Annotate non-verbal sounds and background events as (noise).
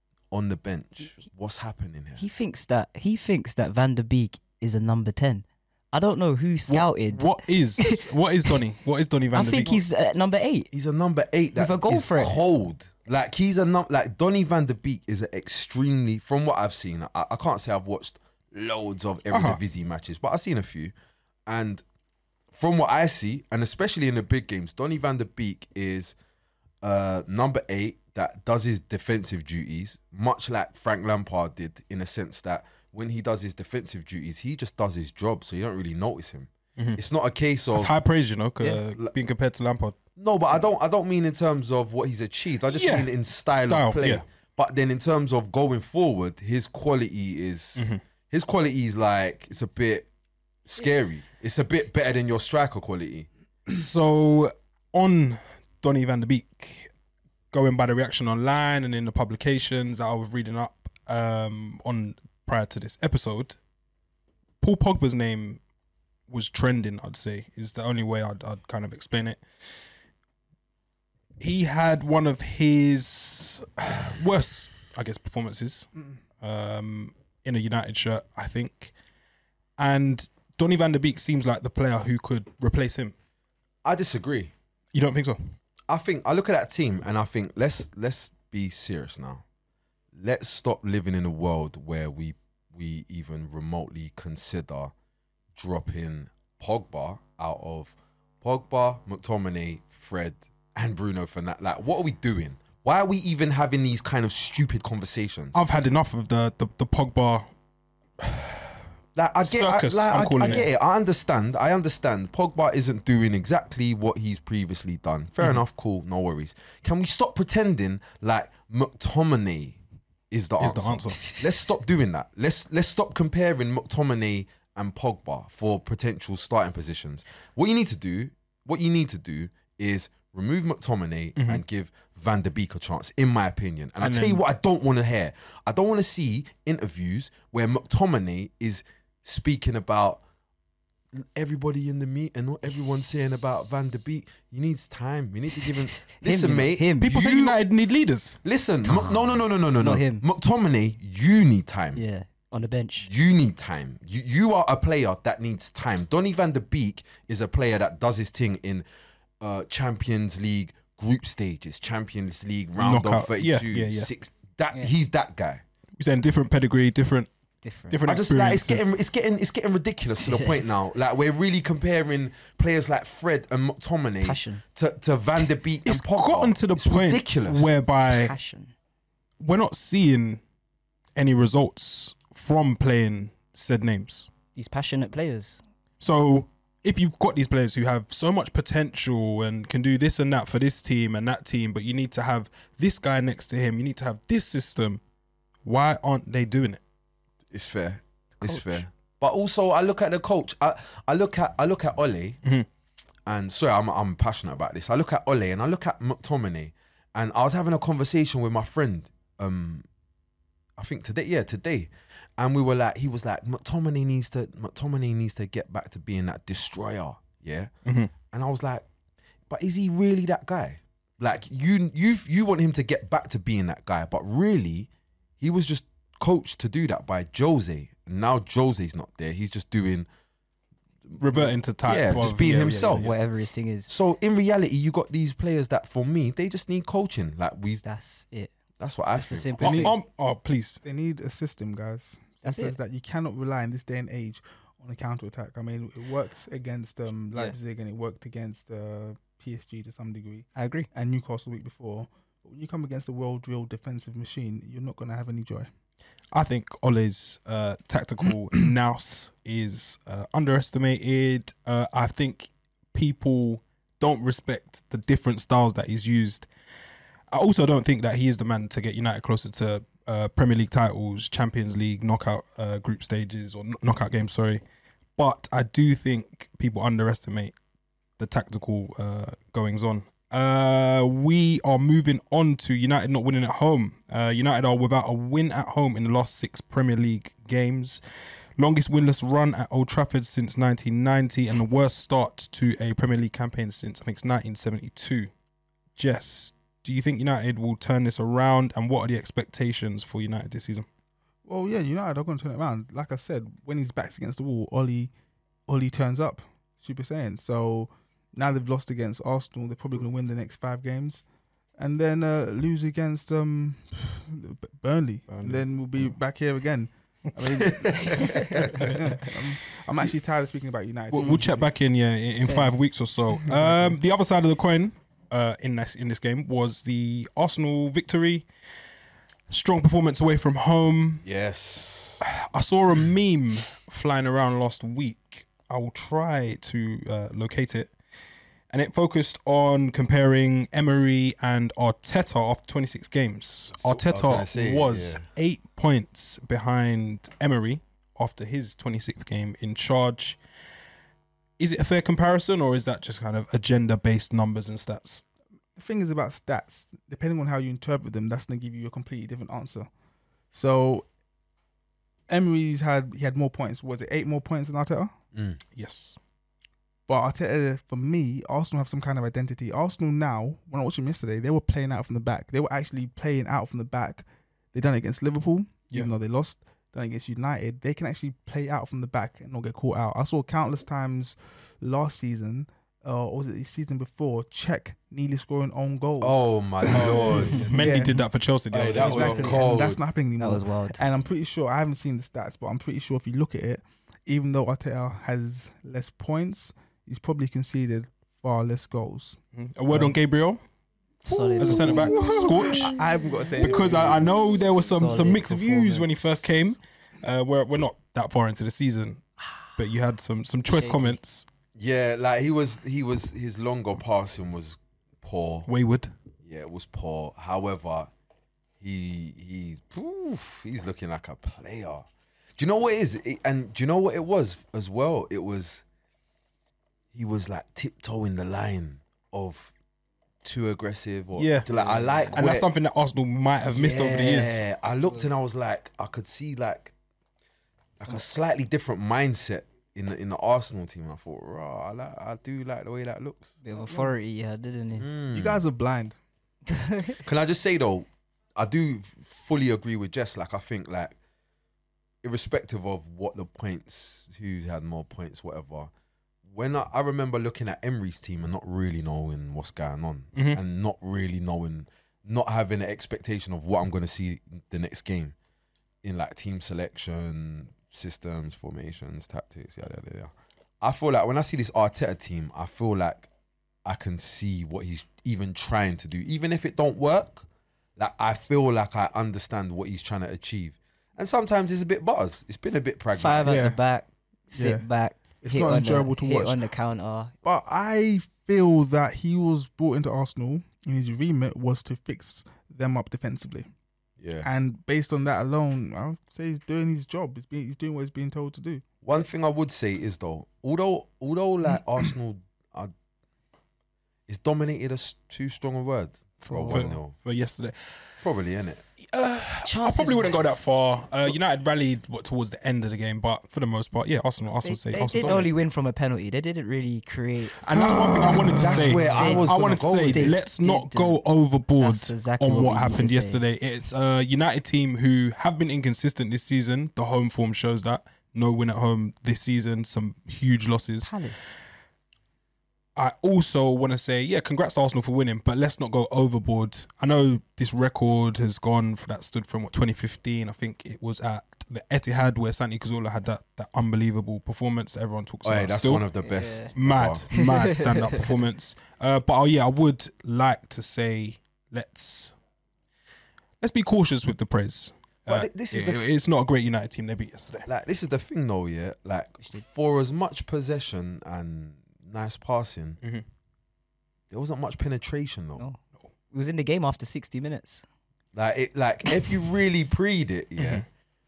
on the bench? What's happening here? He thinks that he thinks that Van der Beek is a number ten. I don't know who scouted. What is what is Donny? What is Donny (laughs) I Van de think Beek? he's uh, number eight. he's a number eight that With a goal is threat. cold. Like he's a num- like Donny Van der Beek is an extremely. From what I've seen, I, I can't say I've watched loads of Eredivisie Uh-huh. matches, but I've seen a few, and from what I see, and especially in the big games, Donny Van der Beek is uh, number eight that does his defensive duties, much like Frank Lampard did, in a sense that when he does his defensive duties, he just does his job, so you don't really notice him. Mm-hmm. It's not a case of It's high praise, you know, 'cause, uh, Yeah. being compared to Lampard. no, but I don't. I don't mean in terms of what he's achieved. I just Yeah. mean in style, Style, of play. yeah. But then in terms of going forward, his quality is Mm-hmm. his quality is like it's a bit scary. It's a bit better than your striker quality. So on Donny Van de Beek, going by the reaction online and in the publications that I was reading up um, on prior to this episode, Paul Pogba's name was trending. I'd say is the only way I'd, I'd kind of explain it. He had one of his (sighs) worst, I guess, performances um, in a United shirt, I think. And Donny Van de Beek seems like the player who could replace him. I disagree. You don't think so? I think I look at that team and I think let's let's be serious now. Let's stop living in a world where we we even remotely consider dropping Pogba out of Pogba, McTominay, Fred, and Bruno Fernandes. Like, what are we doing? Why are we even having these kind of stupid conversations? I've had enough of the the, the Pogba. Like I get, Circus, I, like, I'm I- calling I get it. it. I understand. I understand. Pogba isn't doing exactly what he's previously done. Mm-hmm. Fair enough. Cool. No worries. Can we stop pretending like McTominay is the Is the answer? answer. let's stop doing that. Let's let's stop comparing McTominay and Pogba for potential starting positions. What you need to do, what you need to do, is remove McTominay and give Van der Beek a chance, in my opinion. And, And I tell you then- what, I don't want to hear. I don't want to see interviews where McTominay is speaking about everybody in the meet and not everyone saying about Van der Beek. He needs time. We need to give him. listen, you know, mate. him. People say You- United need leaders. Listen, Mc- no, no, no, no, no, no, no. Not him. McTominay, you need time. Yeah, on the bench. You need time. You you are a player that needs time. Donny van de Beek is a player that does his thing in uh, Champions League group stages, Champions League round Knockout. of 32, Yeah, yeah, yeah. six. That Yeah. he's that guy. You're saying different pedigree, different Different. different I just like it's experiences. getting it's getting it's getting (laughs) ridiculous to the point now. Like we're really comparing players like Fred and McTominay Passion. to, to Van de Beek It's and Pogba. gotten to the It's point ridiculous. whereby Passion. we're not seeing any results from playing said names. These passionate players. So if you've got these players who have so much potential and can do this and that for this team and that team, but you need to have this guy next to him, you need to have this system. Why aren't they doing it? It's fair. It's coach. fair. But also, I look at the coach. I, I look at I look at Ole, Mm-hmm. and sorry, I'm I'm passionate about this. I look at Ole and I look at McTominay, and I was having a conversation with my friend. Um, I think today, yeah, today, and we were like, he was like, McTominay needs to McTominay needs to get back to being that destroyer, yeah. Mm-hmm. And I was like, but is he really that guy? Like you you you want him to get back to being that guy, but really, he was just coached to do that by Jose. And now Jose's not there. He's just doing Reverting to type. Yeah, of- just being Oh, himself. Yeah. Whatever his thing is. so in reality, you got these players that for me, they just need coaching. Like we That's it. that's what I It's the think. simple Oh, thing. um, oh, please. They need a system, guys. That's Because it. that you cannot rely in this day and age on a counter attack. I mean, it worked against um, Yeah. Leipzig and it worked against uh, PSG to some degree I agree. and Newcastle the week before. But when you come against a well-drilled defensive machine, you're not going to have any joy. I think Ole's uh, tactical nous is uh, underestimated. Uh, I think people don't respect the different styles that he's used. I also don't think that he is the man to get United closer to uh, Premier League titles, Champions League, knockout uh, group stages, or kn- knockout games, sorry. But I do think people underestimate the tactical uh, goings on. Uh, we are moving on to United not winning at home. Uh, United are without a win at home in the last six Premier League games. Longest winless run at Old Trafford since 1990 and the worst start to a Premier League campaign since, I think, it's 1972. Jess, do you think United will turn this around and what are the expectations for United this season? Well, yeah, United are going to turn it around. Like I said, when his back's against the wall, Ollie, Ollie turns up. Super Saiyan. So now they've lost against Arsenal. They're probably going to win the next five games, and then uh, lose against um, (sighs) B- Burnley. And then we'll be back here again. I mean, (laughs) I'm, I'm actually tired of speaking about United. We'll, we'll check back in yeah in, in Same. five weeks or so. Um, the other side of the coin uh, in this in this game was the Arsenal victory. Strong performance away from home. Yes. I saw a meme flying around last week. I will try to uh, locate it. And it focused on comparing Emery and Arteta after 26 games. So- I was Arteta gonna was, say, yeah. eight points behind Emery after his 26th game in charge. Is it a fair comparison or is that just kind of agenda based numbers and stats? the thing is about stats, depending on how you interpret them, that's gonna give you a completely different answer. So Emery's had he had more points. Was it eight more points than Arteta? Mm. Yes. But Arteta, for me, Arsenal have some kind of identity. Arsenal now, when I watched them yesterday, they were playing out from the back. They were actually playing out from the back. They done it against Liverpool, even Yeah. though they lost. Done it against United. They can actually play out from the back and not get caught out. I saw countless times last season uh, or was it the season before? Check Neely scoring own goal. Oh my lord. Mendy Yeah. did that for Chelsea. The Hey, other that day. was Exactly. And cold. That's not happening anymore. That was wild. And I'm pretty sure I haven't seen the stats, but I'm pretty sure if you look at it, even though Arteta has less points, he's probably conceded far less goals. A word Mm-hmm. on Gabriel Solid. as a centre back. Scorch. I, I haven't got to say anything. because I, I know there were some some Solid mixed views when he performance. first came. Uh, we're we're not that far into the season, but you had some some choice Shady. comments. Yeah, like he was he was his longer passing was poor. Wayward. Yeah, it was poor. However, he he oof, he's looking like a player. Do you know what it is? It- and do you know what it was as well? It was he was like tiptoeing the line of too aggressive or Yeah. Like, I like And that's where- something that Arsenal might have missed over the years. yeah, I looked and I was like, I could see like like a slightly different mindset in the in the Arsenal team. I thought, raw, I like I do like the way that looks. Bit of authority, yeah, didn't he? hmm." You guys are blind. Mm. (laughs) Can I just say though, I do fully agree with Jess. Like I think like irrespective of what the points, who had more points, whatever. When I, I remember looking at Emery's team and not really knowing what's going on, Mhm. (laughs) and not really knowing, not having an expectation of what I'm going to see the next game, in like team selection, systems, formations, tactics, yada yada yada. I feel like when I see this Arteta team, I feel like I can see what he's even trying to do, even if it don't work. Like I feel like I understand what he's trying to achieve, and sometimes it's a bit butters. It's been a bit pragmatic. Five uh, at Yeah. the back, sit Yeah. back. It's hit not on enjoyable the, to hit watch. on the counter. But I feel that he was brought into Arsenal and his remit was to fix them up defensively. Yeah. And based on that alone, I would say he's doing his job. He's, being, he's doing what he's being told to do. One thing I would say is though, although (clears throat) although like Arsenal are, is dominated as too strong a word for a For- one 0 For yesterday, probably isn't it? Uh, I probably wouldn't go that far. Uh, United rallied what, towards the end of the game, but for the most part, yeah, Arsenal, They, Arsenal safe. they Arsenal did dominant. only win from a penalty. They didn't really create. And that's one thing I wanted to That's say. where I I, was wanted gonna to go say, with it. let's not Didn't. go overboard That's exactly on what what we happened need to yesterday. It's a United team who have been inconsistent this season. The home form shows that. No win at home this season, some huge losses. Palace. I also want to say, yeah, congrats to Arsenal for winning, but let's not go overboard. I know this record has gone for that stood from what 2015. I think it was at the Etihad where Santi Cazorla had that that unbelievable performance that everyone talks Oh, yeah, about. that's still. one of the best. Yeah. mad, Wow. mad (laughs) stand up performance. Uh, but oh yeah, I would like to say let's let's be cautious with the praise. But Uh, thi- this is it- the- it's not a great United team they beat yesterday. Like this is the thing though, yeah. Like for as much possession and nice passing, Mhm. there wasn't much penetration though. No. It was in the game after 60 minutes. Like it, like if you really preed it, yeah, Mm-hmm. Mhm.